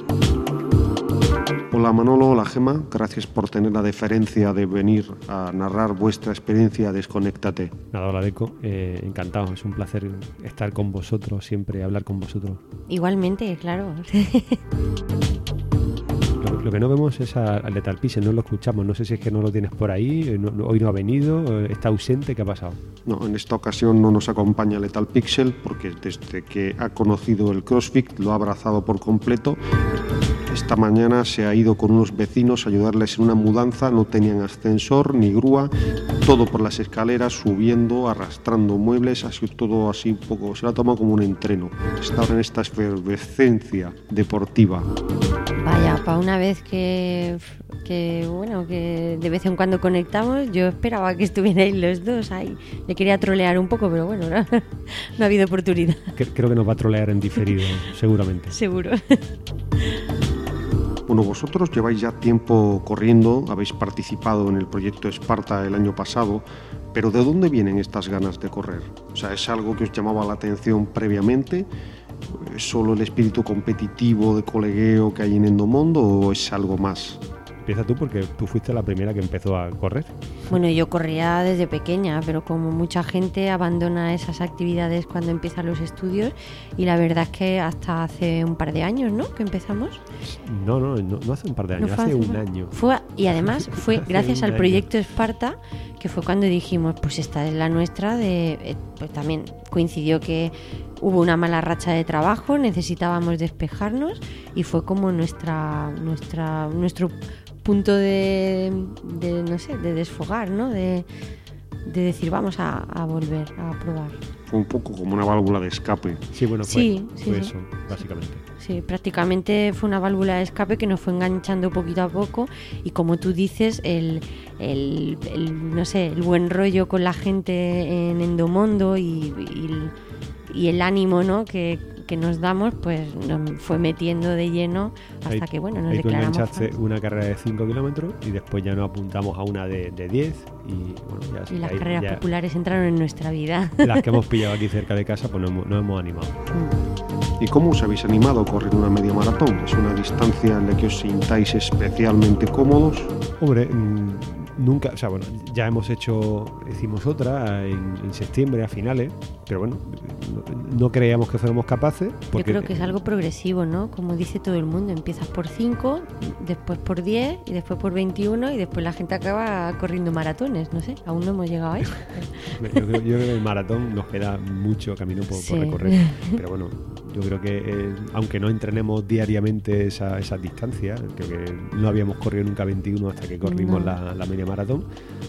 Hola Manolo, hola Gema, gracias por tener la deferencia de venir a narrar vuestra experiencia Desconéctate. Nada, hola Deco, eh, encantado, es un placer estar con vosotros, siempre hablar con vosotros. Igualmente, claro. Lo, lo que no vemos es a, al Lethal Pixel, no lo escuchamos, no sé si es que no lo tienes por ahí, eh, no- no- hoy no ha venido, eh, está ausente, ¿qué ha pasado? No, en esta ocasión no nos acompaña Lethal Pixel porque desde que ha conocido el CrossFit lo ha abrazado por completo. Esta mañana se ha ido con unos vecinos a ayudarles en una mudanza, no tenían ascensor ni grúa, todo por las escaleras, subiendo, arrastrando muebles, así todo así un poco, se lo ha tomado como un entreno. Está ahora en esta efervescencia deportiva. Vaya, para una vez que, que, bueno, que de vez en cuando conectamos, yo esperaba que estuvierais los dos ahí. Le quería trolear un poco, pero bueno, no, no ha habido oportunidad, Cre- Creo que nos va a trolear en diferido, seguramente. seguro. Bueno, vosotros lleváis ya tiempo corriendo, habéis participado en el proyecto Esparta el año pasado, pero ¿de dónde vienen estas ganas de correr? O sea, ¿es algo que os llamaba la atención previamente? ¿Es solo el espíritu competitivo de colegueo que hay en Endomondo o es algo más? Empieza tú porque tú fuiste la primera que empezó a correr. Bueno, yo corría desde pequeña, pero como mucha gente abandona esas actividades cuando empiezan los estudios y la verdad es que hasta hace un par de años, ¿no? Que empezamos. No, no, no, no hace un par de años, No hace un año. Fue, y además fue gracias al año. proyecto Esparta que fue cuando dijimos, pues esta es la nuestra, de, eh, pues también coincidió que hubo una mala racha de trabajo, necesitábamos despejarnos y fue como nuestra, nuestra, nuestro punto de, de, no sé, de desfogar, ¿no? De, de decir, vamos a, a volver a probar. Fue un poco como una válvula de escape. Sí, bueno, fue, Sí, sí, fue sí. eso, básicamente. Sí, prácticamente fue una válvula de escape que nos fue enganchando poquito a poco y como tú dices, el, el- el, no sé, el buen rollo con la gente en Endomondo y, y el, y el ánimo ¿no? que, que nos damos, pues nos fue metiendo de lleno hasta Ahí- que bueno, nos Ahí tú declaramos. enganchaste fans. una carrera de 5 kilómetros y después ya nos apuntamos a una de, de 10 y bueno, ya, Y las ahí carreras ya populares entraron en nuestra vida. las que hemos pillado aquí cerca de casa pues nos hemos, nos hemos animado. ¿Y cómo os habéis animado a correr una media maratón? ¿Es una distancia en la que os sintáis especialmente cómodos? Hombre, mm, nunca, o sea, bueno, ya hemos hecho, hicimos otra en, en septiembre a finales, pero bueno, no, no creíamos que fuéramos capaces. Yo Porque, creo que es algo progresivo, ¿no? Como dice todo el mundo, empiezas por 5, después por 10 y después por 21 y después la gente acaba corriendo maratones, no sé, aún no hemos llegado ahí. Yo creo, yo creo que el maratón nos queda mucho camino por, recorrer. Pero bueno, yo creo que eh, aunque no entrenemos diariamente esa, esas distancias, creo que no habíamos corrido nunca 21 hasta que corrimos No. la, la media maratón.